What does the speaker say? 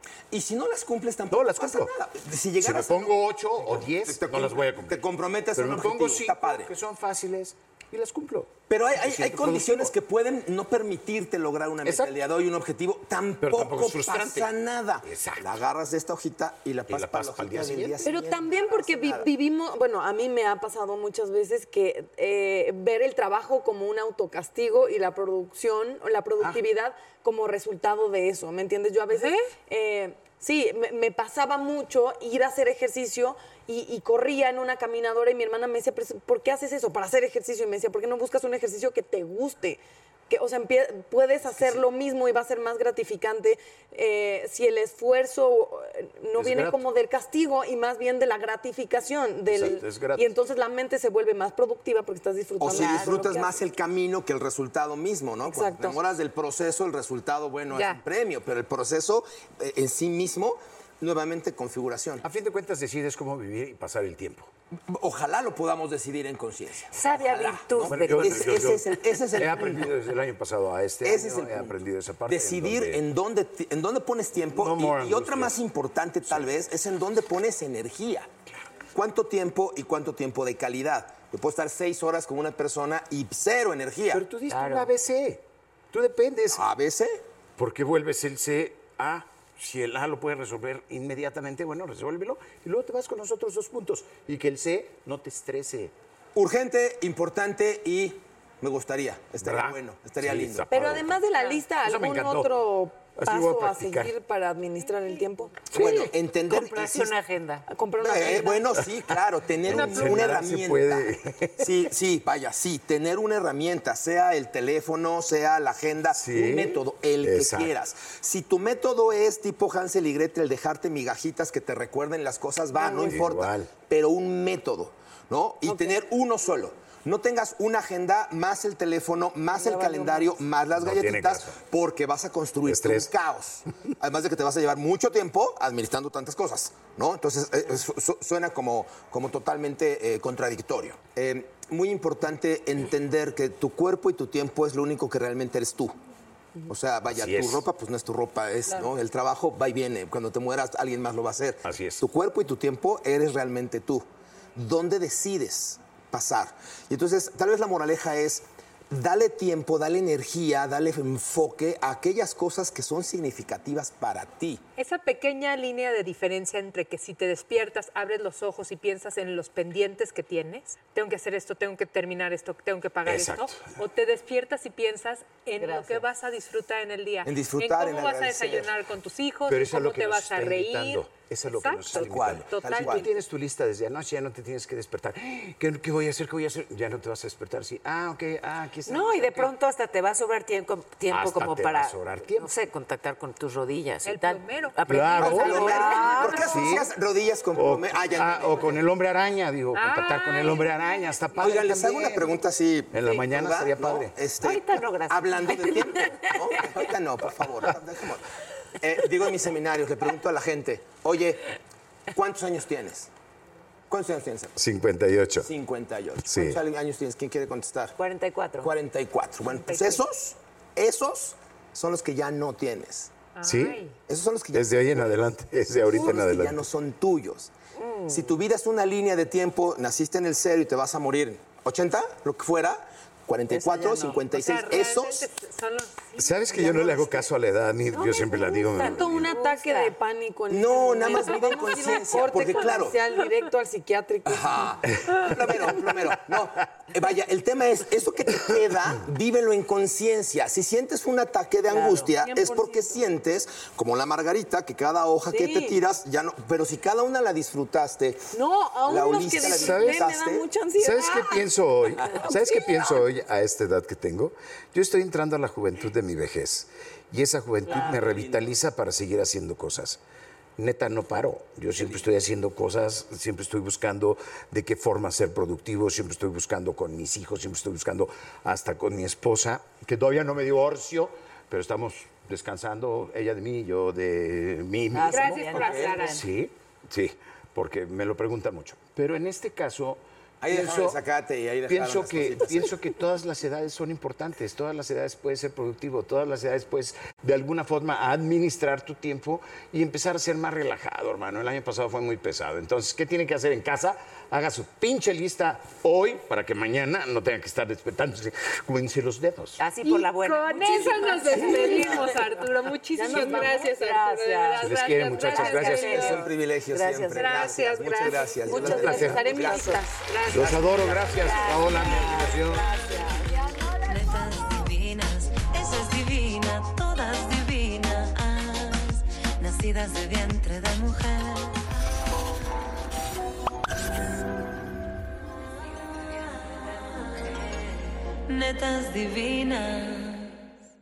Y si no las cumples tampoco pasa nada. Si, llegaras Si me a- pongo ocho o diez, te- te- no las voy a cumplir. Te comprometes Pero a un me pongo objetivo, cinco, está padre. que son fáciles y las cumplo. Pero hay, Me hay- hay siento condiciones que pueden no permitirte lograr una meta el día de hoy, un objetivo. Tampoco, tampoco es frustrante. pasa nada. La agarras de esta hojita y la pasas para la hojita del Pero día siguiente. también porque vi- vivimos, bueno, a mí me ha pasado muchas veces que eh, ver el trabajo como un autocastigo y la producción, o la productividad como resultado de eso, ¿me entiendes? Yo a veces, eh, sí, me, me pasaba mucho ir a hacer ejercicio y, y corría en una caminadora y mi hermana me decía, "Pero, ¿por qué haces eso? Para hacer ejercicio. Y me decía, ¿por qué no buscas un ejercicio que te guste? que, o sea, empie- puedes hacer lo mismo y va a ser más gratificante eh, si el esfuerzo eh, no Es viene grato. como del castigo y más bien de la gratificación. Del, Exacto, es grato. Y entonces la mente se vuelve más productiva porque estás O disfrutando. si de lo disfrutas que más haces. el camino que el resultado mismo, ¿no? Cuando Exacto. te enamoras del proceso, el resultado, bueno, Ya. es un premio, pero el proceso eh, en sí mismo, nuevamente configuración. A fin de cuentas decides cómo vivir y pasar el tiempo. Ojalá lo podamos decidir en conciencia. Sabia virtud. Bueno, yo- Ese- yo- yo- ese es el- ese es el He aprendido punto. desde el año pasado a este Ese año, es el he punto. aprendido esa parte. en Decidir donde- en dónde, ti- en dónde pones tiempo y- more y, otra angustia. más importante tal vez es en dónde pones energía. ¿Cuánto tiempo y cuánto tiempo de calidad? Yo puedo estar seis horas con una persona y cero energía. Pero tú diste un ABC. Tú dependes. ABC. ¿Por qué vuelves el C A? Si el A lo puedes resolver inmediatamente, bueno, resuélvelo. Y luego te vas con los otros dos puntos. Y que el C no te estrese. Urgente, importante y me gustaría. Estaría bueno, estaría Sí, listo. está Pero además de la lista, Eso me ¿algún encantó. otro voy a paso a, practicar. seguir para administrar el tiempo? Bueno, entender. Comprarse una agenda. Comprar una Eh, agenda. bueno, sí, claro, tener Una un- pluma. una Encerrarse herramienta. Sí, sí, vaya, sí, tener una herramienta, sea el teléfono, sea la agenda, un método, el exacto. que quieras. Si tu método es tipo Hansel y Gretel, el dejarte migajitas que te recuerden las cosas, va, no Igual. importa, pero un método, ¿no? Y tener uno solo. No tengas una agenda más el teléfono, más el calendario, más las No tiene galletitas, caso. porque vas a construir un caos. Además de que te vas a llevar mucho tiempo administrando tantas cosas, ¿no? Entonces eh, su- su- suena como, como totalmente eh, contradictorio. Eh, muy importante entender que tu cuerpo y tu tiempo es lo único que realmente eres tú. O sea, vaya, Así tu es. ropa pues no es tu ropa, es, Claro. ¿no? El trabajo va y viene. Cuando te mueras, alguien más lo va a hacer. Así es. Tu cuerpo y tu tiempo eres realmente tú. ¿Dónde decides pasar? Y entonces, tal vez la moraleja es, dale tiempo, dale energía, dale enfoque a aquellas cosas que son significativas para ti. Esa pequeña línea de diferencia entre que si te despiertas, abres los ojos y piensas en los pendientes que tienes, tengo que hacer esto, tengo que terminar esto, tengo que pagar esto, Exacto. o te despiertas y piensas en lo que vas a disfrutar en el día, En disfrutar, cómo en vas agradecer. a desayunar con tus hijos, Pero en eso es lo cómo que te nos vas a está reír. invitando. Eso es lo que nos está Exacto. invitando. Si tú Totalmente. tienes tu lista desde anoche, ya no te tienes que despertar. ¿Qué, qué voy a hacer? ¿Qué voy a hacer? Ya no te vas a despertar. Sí. Ah, ok. Ah, aquí está. No, y de pronto hasta te va a sobrar tiempo, tiempo Hasta como te para, va a sobrar tiempo. no sé, contactar con tus rodillas y El tal. plomero. Aprendimos Ah, Claro. algo. ¿Por qué asocias rodillas con O, plome- Ah, ya ah, o con el hombre araña, digo, contactar con el hombre araña, está padre. Oigan, les hago también. una pregunta así. En la mañana ¿verdad? estaría ¿No? padre. Este, Hablando de tiempo, ¿no? Ahorita no, por favor. Dejemos. Eh, digo en mis seminarios, le pregunto a la gente, oye, ¿cuántos años tienes? ¿Cuántos años tienes? 58. 58. Sí. ¿Cuántos años tienes? ¿Quién quiere contestar? 44. 44. Bueno, pues esos, esos son los que ya no tienes. ¿Sí? Esos son los que ya Desde hoy en adelante, desde ahorita son en los que ya adelante. no son tuyos. Si tu vida es una línea de tiempo, naciste en el cero y te vas a morir 80, lo que fuera, 44, 56, esos. ¿Sabes que yo no le hago caso a la edad? Ni, yo siempre Ah, la digo. Tanto un ataque de pánico. En No, este nada más momento. viva en Vamos a ir a un conciencia, corte porque claro. comercial directo al psiquiátrico. Ajá. Plomero, plomero. No, eh, vaya, el tema es, eso que te queda, vívelo en conciencia. Si sientes un ataque de Claro. angustia, es porque sientes, como la margarita, que cada hoja que te Sí. tiras, ya no... Pero si cada una la disfrutaste... No, aún La los que Ulises, la disfruté me da disfrutaste. mucha ansiedad. ¿Sabes qué pienso hoy? ¿Sabes qué pienso hoy a esta edad que tengo? Yo estoy entrando a la juventud de mi vejez y esa juventud me revitaliza para seguir haciendo cosas. Neta, no paro. Yo siempre estoy haciendo cosas, siempre estoy buscando de qué forma ser productivo, siempre estoy buscando con mis hijos, siempre estoy buscando hasta con mi esposa, que todavía no me divorcio, pero estamos descansando, ella de mí, yo de mí. mismo. Ah, Gracias por aclarar. Sí, sí, porque me lo preguntan mucho. Pero en este caso, Ahí dejaron el zacate y ahí dejaron pienso las que cositas. pienso que todas las edades son importantes, todas las edades puedes ser productivo, todas las edades puedes de alguna forma administrar tu tiempo y empezar a ser más relajado, hermano. El año pasado fue muy pesado. Entonces, ¿qué tiene que hacer en casa? Haga su pinche lista hoy para que mañana no tenga que estar despertándose, cuídense los dedos. Ah, Así por la buena. Con eso nos despedimos, Arturo. Ya nos Muchísimas vamos. gracias, Arturo. de verdad, Se les quiere, muchachos. Gracias. querido. Es un privilegio Gracias. siempre. Gracias, Gracias, muchas gracias. Dios Muchas los gracias. bendiga. Estaré en mi Gracias. lista. Gracias. Los adoro, gracias. Paola, mi admiración. Netas divinas, esa es divina, todas divinas, nacidas de vientre de mujer. Netas divinas.